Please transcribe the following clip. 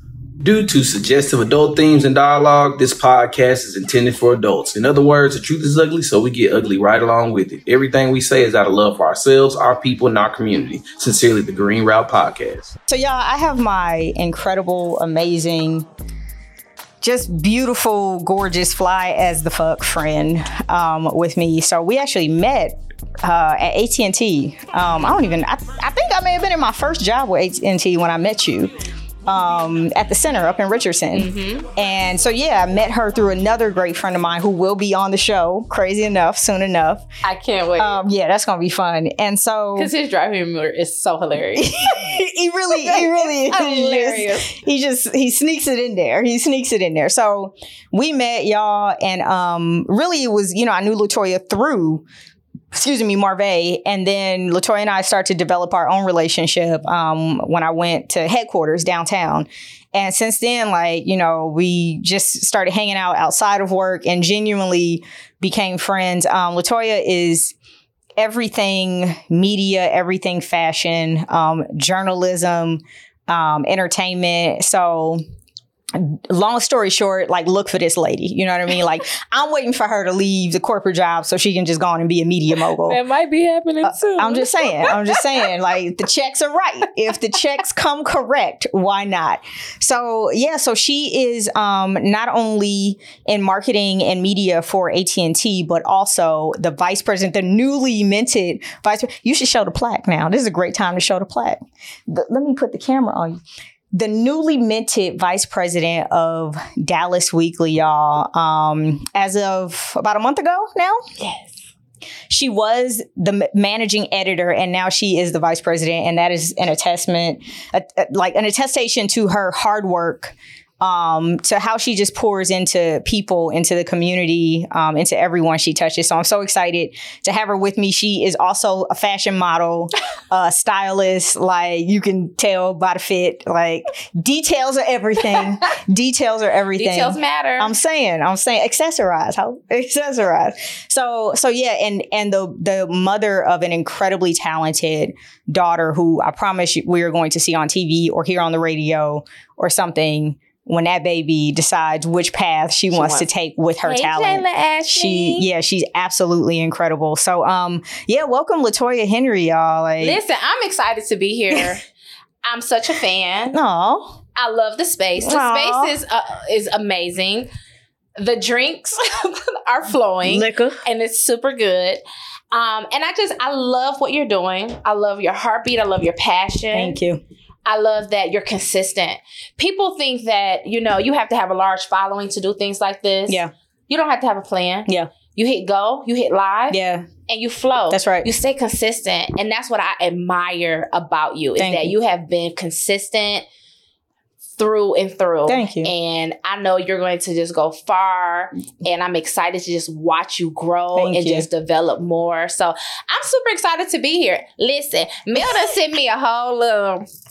Due to suggestive adult themes and dialogue, this podcast is intended for adults. In other words, the truth is ugly, so we get ugly right along with it. Everything we say is out of love for ourselves, our people, and our community. Sincerely, the Green Route Podcast. So, y'all, I have my incredible, amazing, just beautiful, gorgeous, fly as the fuck friend um, with me. So we actually met uh, at AT and T. Um, I don't even. I, I think I may have been in my first job with AT and T when I met you um, at the center up in Richardson. Mm-hmm. And so, yeah, I met her through another great friend of mine who will be on the show, crazy enough, soon enough. I can't wait. Um, yeah, that's gonna be fun. And so, Because his driving humor is so hilarious. he really, he really is. Hilarious. He just he sneaks it in there. He sneaks it in there. So we met y'all, and um, really it was you know I knew Latoya through. Excuse me, Marve, and then Latoya and I started to develop our own relationship um, when I went to headquarters downtown, and since then, like you know, we just started hanging out outside of work and genuinely became friends. Um, Latoya is everything media, everything fashion, um, journalism, um, entertainment. So, long story short, like, look for this lady. You know what I mean? Like, I'm waiting for her to leave the corporate job so she can just go on and be a media mogul. that might be happening soon. Uh, I'm just saying. I'm just saying. Like the checks are right. If the checks come correct, why not? So yeah. So she is um, not only in marketing and media for AT and T, but also the vice president, the newly minted vice. You should show the plaque now. This is a great time to show the plaque. The- let me put the camera on you the newly minted vice president of Dallas Weekly, y'all, um, as of about a month ago now. yes. She was the managing editor, and now she is the vice president, and that is an attestment, a, a- like an attestation to her hard work. Um, to how she just pours into people, into the community, um, into everyone she touches. So I'm so excited to have her with me. She is also a fashion model, a stylist. Like you can tell by the fit. Like details are everything. details are everything. Details matter. I'm saying, I'm saying, accessorize, how accessorize. So, so yeah, and and the the mother of an incredibly talented daughter who I promise we are going to see on TV or hear on the radio or something when that baby decides which path she, wants, to take with her hey, talent. She, yeah, she's absolutely incredible. So, um, yeah, welcome Latoya Henry, y'all. Like, Listen, I'm excited to be here. I'm such a fan. no, I love the space. The Aw. space is uh, is amazing. The drinks are flowing. liquor. and it's super good. Um, and I just I love what you're doing. I love your heartbeat. I love your passion. Thank you. I love that you're consistent. People think that you know you have to have a large following to do things like this. Yeah. you don't have to have a plan. Yeah. you hit go, you hit live, Yeah, and you flow. that's right. You stay consistent, and that's what I admire about you is Thank that you. you have been consistent through and through. Thank you. And I know you're going to just go far, and I'm excited to just watch you grow Thank and you. just develop more. So I'm super excited to be here. Listen, Milda sent me a whole little